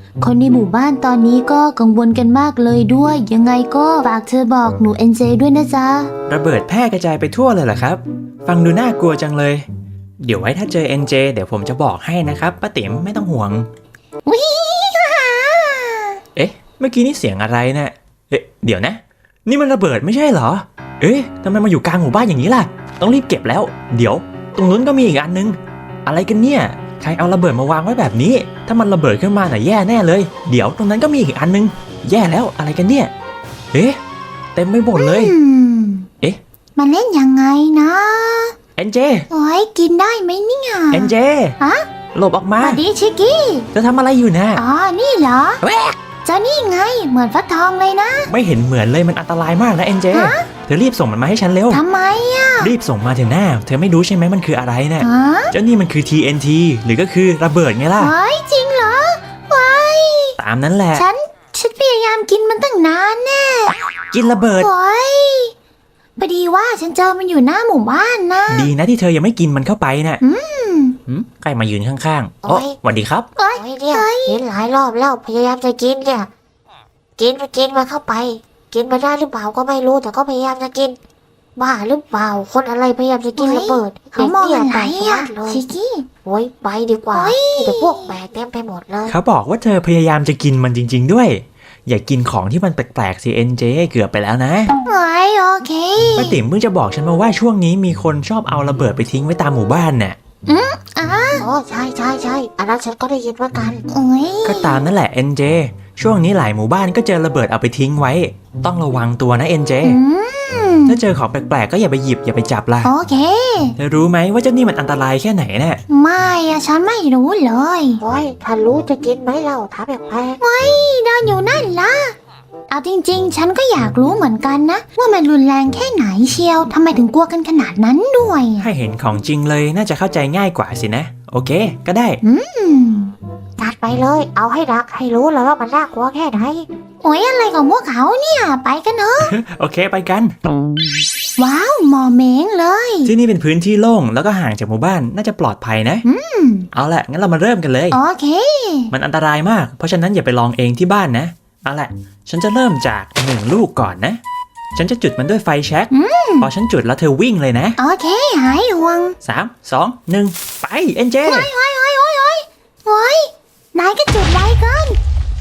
คนในหมู่บ้านตอนนี้ก็กังวลกันมากเลยด้วย ยังไงก็ฝากเธอบอกหนูเอ็นเจด้วยนะจ๊ะ ระเบิดแพร่กระจายไปทั่วเลยเหรอครับ ฟังดูน่ากลัวจังเลย เดี๋ยวไว้ถ้าเจอ NJ เดี๋ยวผมจะบอกให้นะครับป้าติ๋มไม่ต้องห่วง เอ๊ะ เมื่อกี้นี่เสียงอะไรนะ่ะเอ๊ะเดี๋ยวนะ นี่มันระเบิดไม่ใช่เหรอ เอ๊ะทำไมมาอยู่กลางหมู่บ้านอย่างนี้ล่ะ ต้องรีบเก็บแล้ว เดี๋ยว ตรงนู้นก็มีอีกอันนึง อะไรกันเนี่ย ใครเอาระเบิดมาวางไว้แบบนี้ ถ้ามันระเบิดขึ้นมาน่ะแย่แน่เลย เดี๋ยวตรงนั้นก็มีอีกอันนึง แย่แล้วอะไรกันเนี่ย เอ๊ะ เต็มไปหมดเลย อืมเอ๊ะ มันเล่นยังไงนะ NJ โอ้ยกินได้ไหมเนี่ย NJ ฮะ หลบออกสมา วัสดีชิกกี้ จะทำอะไรอยู่นะ อ๋อ นี่เหรอ แวกเจ้านี่ไง เหมือนฟักทองเลยนะ ไม่เห็นเหมือนเลยมันอันตรายมากนะ NJ ฮะเธอรีบส่งมันมาให้ฉันเร็ว ทำไมอะ รีบส่งมาเถอะหน้า เธอไม่รู้ใช่ไหมมันคืออะไรนะ่ะฮะเจ้านี่มันคือ TNT หรือก็คือระเบิดไงล่ะ เฮ้ยจริงเหรอว้ายตามนั้นแหละ ฉัน ฉันพยายามกินมันตั้งนานแน่กินระเบิด โอ้ยพอดีว่าฉันเจอมันอยู่หน้าหมู่บ้านนะ ดีนะที่เธอยังไม่กินมันเข้าไปน่ะ อืม หืมใครมายืนข้างๆโอ๊โอ้ยสวัสดีครับเอ้ยโอ้ยเนี่ยกินหลายรอบแล้วพยายามจะกินเนี่ย กินไปกินมาเข้าไป กินมาได้หรือเปล่าก็ไม่รู้แต่ก็พยายามจะกิน บ้าหรือเปล่า คนอะไรพยายามจะกินระเบิดเขามองด็กอะไรเนี่ยอะปเลยชิกกี้โอ้ยไปดีกว่าโอ๊ยมีแต่พวกแปลกเต็มไปหมดเลยเขาบอกว่าเธอพยายามจะกินมันจริง ๆ ด้วย อย่ากินของที่มันแปลกๆสิ NJ เกือบไปแล้วนะโอ้ยโอเคป้าติ๋มเพิ่งจะบอกฉันมาว่าช่วงนี้มีคนชอบเอาระเบิดไปทิ้งไว้ตามหมู่บ้านน่ะ อะโอ้ใช่ใช่ใช่อันนั้นฉันก็ได้ยินเหมือนกันโอ้ยก็ตามนั่นแหละ NJ ช่วงนี้หลายหมู่บ้านก็เจอระเบิดเอาไปทิ้งไว้ ต้องระวังตัวนะ NJ อืมถ้าเจอของแปลกๆก็อย่าไปหยิบอย่าไปจับล่ะโอเคเธอรู้ไหมว่าเจ้านี่มันอันตรายแค่ไหนน่ะไม่อะฉันไม่รู้เลย โอ้ยถ้ารู้จะกินไหมเราถามแปลกเดินอยู่นั่นล่ะเอา จริง ๆ ฉันก็อยากรู้เหมือนกันนะ ว่ามันรุนแรงแค่ไหนเชียวทำไมถึงกลัวกันขนาดนั้นด้วยอะถ้าเห็นของจริงเลยน่าจะเข้าใจง่ายกว่าสินะ โอเค ก็ได้ อืมๆจัดไปเลย เอาให้รักให้รู้เลยว่ามันน่ากลัวแค่ไหน โอ้ยอะไรของพวกเขาเนี่ยไปกันเถอะโอเคไปกัน ว้าวหมอเหมงเลย ที่นี่เป็นพื้นที่โล่งแล้วก็ห่างจากหมู่บ้านน่าจะปลอดภัยนะอืมเอาละงั้นเรามาเริ่มกันเลย โอเค มันอันตรายมาก เพราะฉะนั้นอย่าไปลองเองที่บ้านนะ เอาละฉันจะเริ่มจากหนึ่งลูกก่อนนะ ฉันจะจุดมันด้วยไฟแช็กพอฉันจุดแล้วเธอวิ่งเลยนะ โอเค หายห่วงสามสองหนึ่งไปเอ็นเจโอ้ยโอ้ยโอ้ยโอ้ยโอ้ยโอ้ยนายก็จุดไรกัน